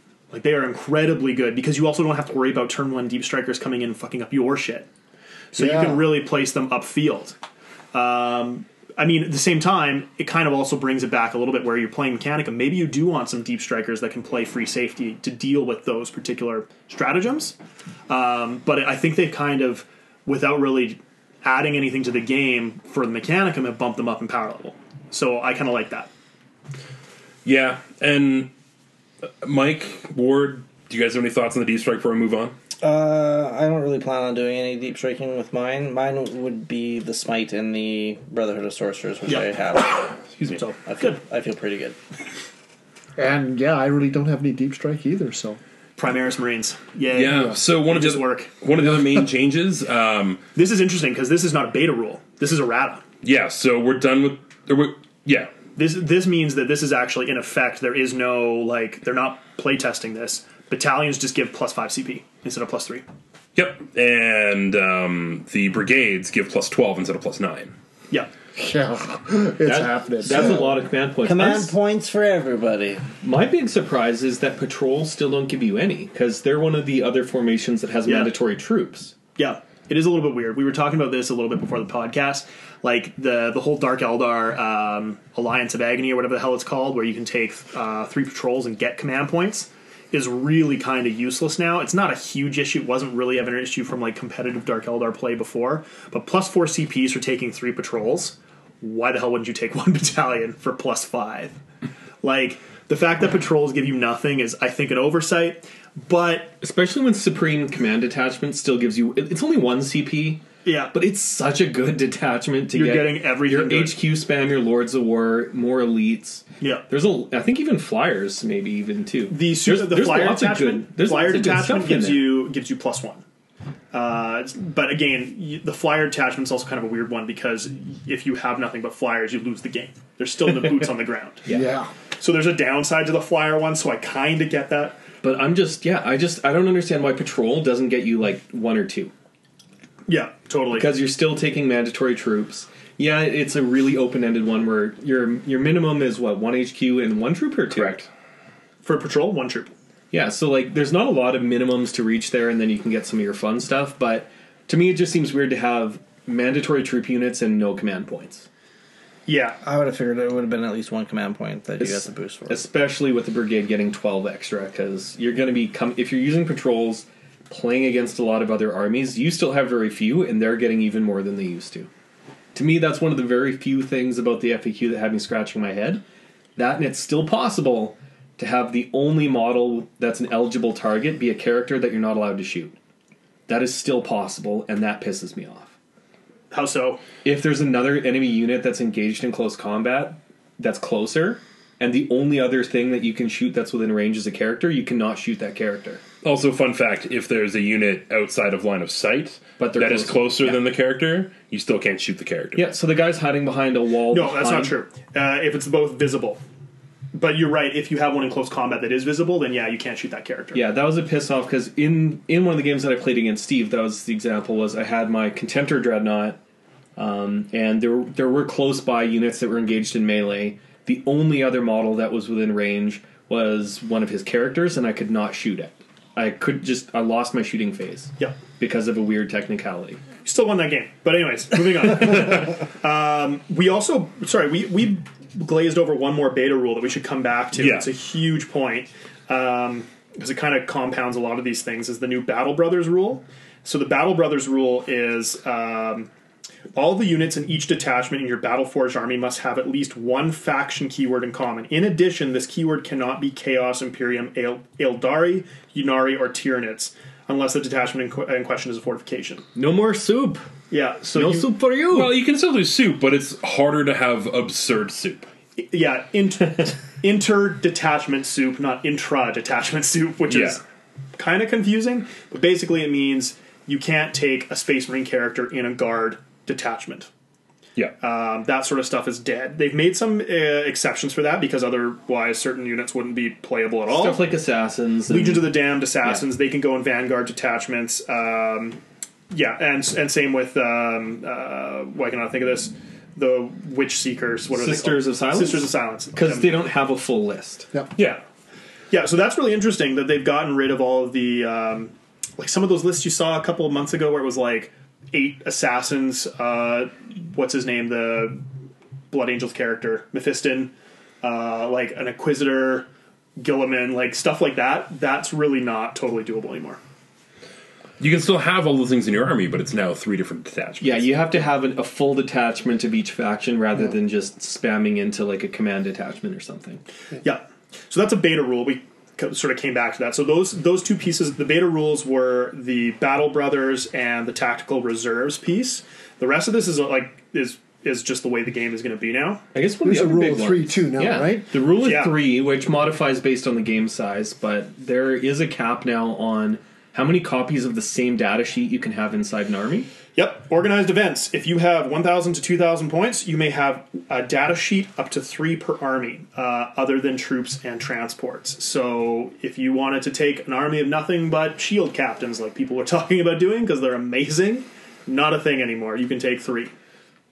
Like they are incredibly good because you also don't have to worry about turn one deep strikers coming in and fucking up your shit. So Yeah. you can really place them upfield. Um, I mean, at the same time, it kind of also brings it back a little bit where you're playing Mechanicum. Maybe you do want some deep strikers that can play free safety to deal with those particular stratagems. Um, but I think they kind of, without really adding anything to the game for the Mechanicum, have bumped them up in power level. So I kind of like that. Yeah, and uh, Mike Ward, do you guys have any thoughts on the D strike before we move on? Uh, I don't really plan on doing any deep striking with mine. Mine would be the smite and the Brotherhood of Sorcerers, which Yeah. I have. Excuse me. So I feel, good. I feel pretty good. And yeah, I really don't have any deep strike either. So Primaris Marines. Yay. yeah, so one of the just work. one of the other main changes. Um, This is interesting because this is not a beta rule. This is a RATA. yeah, so we're done with. Or we, yeah, This this means that this is actually in effect. There is no like they're not playtesting this. Battalions just give plus five CP instead of plus three. yep, and um, the brigades give plus twelve instead of plus nine. Yeah. yeah, it's happening. That's a lot of command points. Command That's- points for everybody. My big surprise is that patrols still don't give you any because they're one of the other formations that has Yeah. mandatory troops. Yeah. It is a little bit weird. We were talking about this a little bit before the podcast. Like the the whole Dark Eldar um, Alliance of Agony or whatever the hell it's called, where you can take uh, three patrols and get command points, is really kind of useless now. It's not a huge issue. It wasn't really ever an issue from like competitive Dark Eldar play before. But plus four CPs for taking three patrols. Why the hell wouldn't you take one battalion for plus five? Like the fact that patrols give you nothing is, I think, an oversight. But Especially when Supreme Command Detachment still gives you. it- It's only one CP, yeah, but it's such a good detachment to You're get. getting everything Your good. HQ spam, your Lords of War, more elites. yeah, There's a, I think even flyers maybe even too. The super, There's- the there's flyer lots of detachment. good- there's flyer lots of good detachment stuff in gives there. you gives you plus one. Uh, it's- but again, you, the flyer detachment's also kind of a weird one because if you have nothing but flyers, you lose the game. There's still the boots on the ground. yeah. So there's a downside to the flyer one. So I kind of get that. But I'm just yeah, I just I don't understand why patrol doesn't get you like one or two Yeah, totally. because you're still taking mandatory troops. Yeah, it's a really open-ended one where your your minimum is what one HQ and one troop or two. Correct. for patrol, one troop. Yeah, so like there's not a lot of minimums to reach there, and then you can get some of your fun stuff. But to me, it just seems weird to have mandatory troop units and no command points, Yeah, I would have figured it would have been at least one command point that you got the boost for. especially with the brigade getting 12 extra because you're going to be com- if you're using patrols playing against a lot of other armies, you still have very few, and they're getting even more than they used to. To me, that's one of the very few things about the FAQ that had me scratching my head. That and it's still possible to have the only model that's an eligible target be a character that you're not allowed to shoot. That is still possible, and that pisses me off. How so? if there's another enemy unit that's engaged in close combat that's closer and the only other thing that you can shoot that's within range is a character you cannot shoot that character Also, fun fact: if there's a unit outside of line of sight But they're that is closer. closer Yeah. than the character, you still can't shoot the character. yeah so the guy's hiding behind a wall No, that's not behind- true. Uh, if it's both visible. But you're right. If you have one in close combat that is visible, then yeah, you can't shoot that character. yeah that was a piss off because in in one of the games that i played against steve that was the example was i had my contemptor dreadnought um, and there there were close by units that were engaged in melee the only other model that was within range was one of his characters and i could not shoot it i could just i lost my shooting phase Yeah. because of a weird technicality. You still won that game. But anyways, moving on. um, we also sorry we we glazed over one more beta rule that we should come back to. Yeah. It's a huge point because it kind of compounds a lot of these things. Is the new Battle Brothers rule? So the Battle Brothers rule is. Um, all the units in each detachment in your Battle Forged army must have at least one faction keyword in common. In addition, this keyword cannot be Chaos, Imperium, El- Eldari, Unari, or Tyranids, unless the detachment in, qu- in question is a fortification. No more soup. Yeah, so No you- soup for you. Well, you can still do soup, but it's harder to have absurd soup. yeah, inter interdetachment soup, not intra-detachment soup, which Yeah. is kind of confusing. But basically, it means you can't take a Space Marine character in a guard detachment. Yeah, Uh, Um, that sort of stuff is dead. They've made some uh, exceptions for that because otherwise, certain units wouldn't be playable at all. Stuff like assassins. and- Legions of the Damned assassins. They can go in vanguard detachments. Um, yeah, and and same with um, uh, why can I think of this? The witch seekers. What are Sisters they of called? Silence? Sisters of Silence. because Um, they don't have a full list. yeah. yeah, so that's really interesting that they've gotten rid of all of the um, like some of those lists you saw a couple of months ago where it was like eight assassins. Uh, what's his name? The Blood Angel's character, Mephiston, uh, like an Inquisitor, Gilliman, like stuff like that. That's really not totally doable anymore. You can still have all the things in your army, but it's now three different detachments. Yeah, you have to have an, a full detachment of each faction rather than just spamming into like a command detachment or something. Yeah. So that's a beta rule. We co- sort of came back to that. So those those two pieces, the beta rules were the Battle Brothers and the Tactical Reserves piece. The rest of this is uh, like is is just the way the game is going to be now. I guess one There's of a the other rule big of three ones- too now, yeah. right? The rule of Yeah. three, which modifies based on the game size, but there is a cap now on how many copies of the same data sheet you can have inside an army. Yep. Organized events. If you have 1,000 to 2,000 points, you may have a data sheet up to three per army, uh, other than troops and transports. So if you wanted to take an army of nothing but shield captains, like people were talking about doing because they're amazing, not a thing anymore. You can take three.